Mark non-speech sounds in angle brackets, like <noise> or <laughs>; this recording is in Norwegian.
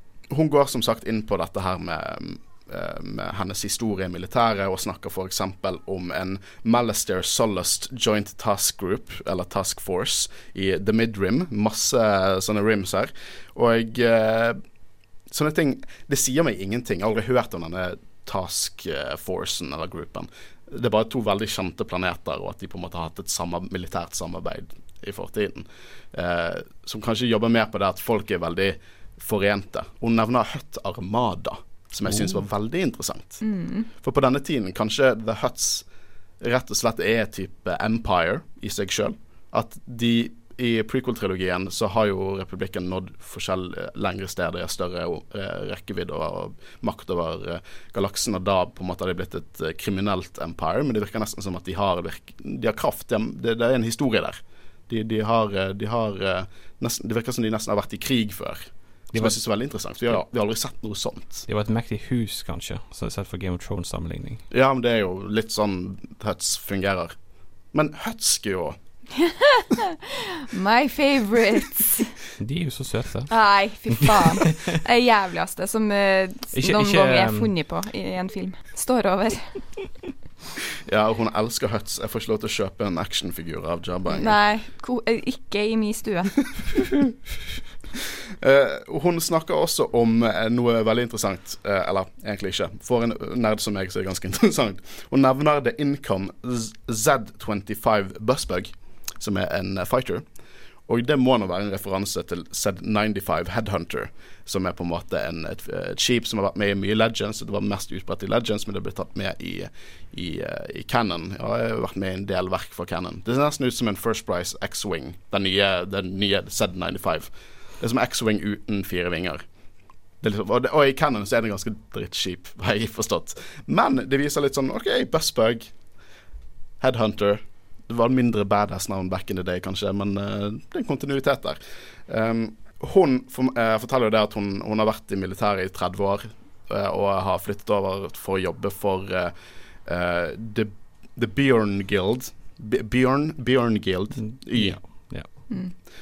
hun går som sagt inn på dette her med, med hennes historie i militæret, og snakker f.eks. om en Malastair Solast Joint Task Group, eller Task Force, i The Midrim. Masse sånne rims her. Og sånne ting Det sier meg ingenting. Jeg har aldri hørt om denne task forcen eller gruppen. Det er bare to veldig kjente planeter, og at de på en måte har hatt et samme, militært samarbeid i fortiden. Eh, som kanskje jobber mer på det at folk er veldig forente. Hun nevner Hutt Armada, som jeg oh. syns var veldig interessant. Mm. For på denne tiden kanskje The Huts rett og slett er type Empire i seg sjøl. At de i prequel-trilogien så har jo republikken nådd forskjell eh, lengre steder, større eh, rekkevidde og makt over eh, galaksen. Og da på en måte har de blitt et kriminelt empire, men det virker nesten som at de har, de har kraft. De, det, det, er en historie der. De, de har, de har nesten, Det virker som de nesten har vært i krig før. Som jeg syns er veldig interessant. Vi har, vi har, aldri sett noe sånt. Det var et mektig hus, kanskje, sett for Game of Thrones-sammenligning. Ja, men det er jo litt sånn Huts fungerer. Men Hutsk jo <laughs> My favorites. <laughs> De er jo så søte. Nei, fy faen. <laughs> Det jævligste som uh, ikke, noen ikke, ganger er um, funnet på i en film. Står over. Ja, hun elsker Huts. Jeg får ikke lov til å kjøpe en actionfigur av Jabba. Nei, eh, ikke i min stue. Uh, hun snakker også om uh, noe veldig interessant, uh, eller egentlig ikke. For en nerd som meg så er det ganske <laughs> interessant. Hun nevner The Income Z25 Busbug som er en fighter. Og det må nå være en referanse til Z95 Headhunter, som er på en måte en, et, et, skip som har vært med i mye Legends. Det var mest utbredt i Legends, men det ble tatt med i, i, i Cannon. Ja, jeg har vært med i en del verk for Cannon. Det ser nesten ut som en First Price X-Wing, den nye, den nye Z95. Det er som X-Wing uten fire vinger. Liksom, og, det, og, i Cannon så er det ganske drittskip, har jeg forstått. Men det viser litt sånn OK, Bussbug, Headhunter det var mindre badass-navn back in the day, kanskje, men uh, det er en kontinuitet der. Um, hun for, uh, forteller jo det at hun, hun, har vært i militæret i 30 år uh, og har flyttet over for å jobbe for The, The Bjørn Guild, B- Bjørn, Bjørn Guild, Y. Ja. ja. Mm.